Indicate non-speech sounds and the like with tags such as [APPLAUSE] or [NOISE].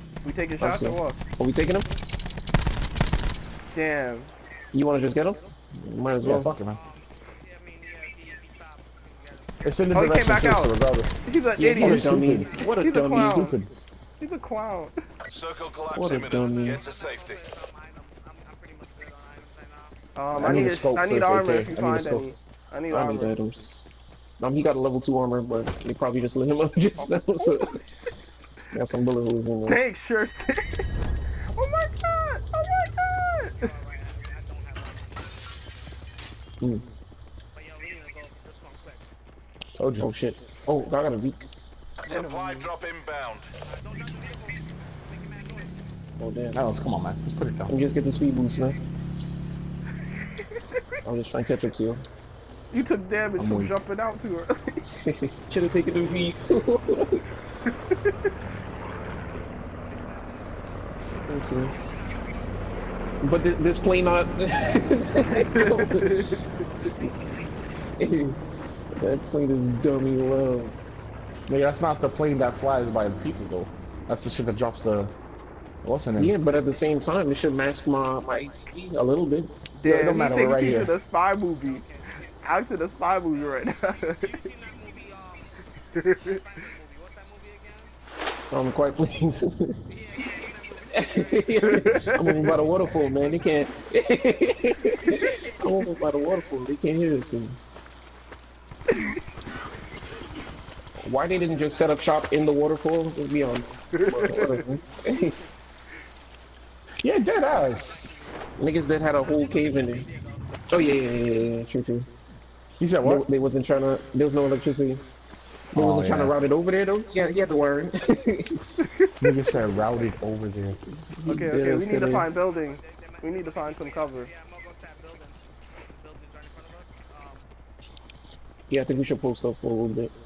We taking shots see. or what? Are we taking him? Damn. You want to just get him? Might as Yeah, well. fuck it, man. Yeah, I mean, yeah, he, he stops. Yeah. It's in the Oh, he came direction back too, so out. regardless. He's an Yeah, idiot. he's a dummy. stupid. What a He's a dummy. clown. Stupid. He's a clown. Circle collapse What a imminent. dummy. Get to safety. I'm, I'm, I'm pretty much good on items right now. Um, I I, need need a a, scope I need armor okay? if you I need a find scope. any. I need I need items. Um, he got a level two armor, but they probably just lit him [LAUGHS] up just now. So got some bullet holes in there. Thanks, sure. [LAUGHS] oh my god! Oh my god! Alright, I, I don't have items. Hmm. But yo, we need to go this one quick. Told Oh shit. Oh, I got a beak. Supply drop inbound. Don't jump the vehicle. Make your man noise. Oh damn. Alex, come on, man. Let's put it Let down. me just get the speed boost, man. I'm just trying to catch up to you. You took damage I'm from weak. jumping out too early. [LAUGHS] Should have taken the V. Let's see. But thi- this plane not. [LAUGHS] that plane is dummy low. Nigga, that's not the plane that flies by the people, though. That's the shit that drops the. What's in it? Yeah, but at the same time, it should mask my my ACP a little bit. Yeah, it Damn, matter, thinks we're right here. in a spy movie. acting a spy movie right now. You seen that movie, um, that movie, what's that movie again? Um, quite please. Yeah, [LAUGHS] yeah, you know that movie. I'm over by the waterfall, man. They can't. [LAUGHS] I'm over by the waterfall. They can't hear us. and- Why they didn't just set up shop in the waterfall? Just be on. [LAUGHS] Yeah, dead ass. Niggas that had a whole cave in it. Oh yeah, yeah, yeah, yeah, true, true. You said They, what? they wasn't trying to. There was no electricity. They Oh, wasn't trying to route it over there though. Yeah, he had to worry. Nigga said routed over there. okay, Yeah, okay, we need to find buildings. We need to find some cover. Yeah, I'm gonna go to that building. Buildings right in front of us. Um, yeah, I think we should post up for a little bit.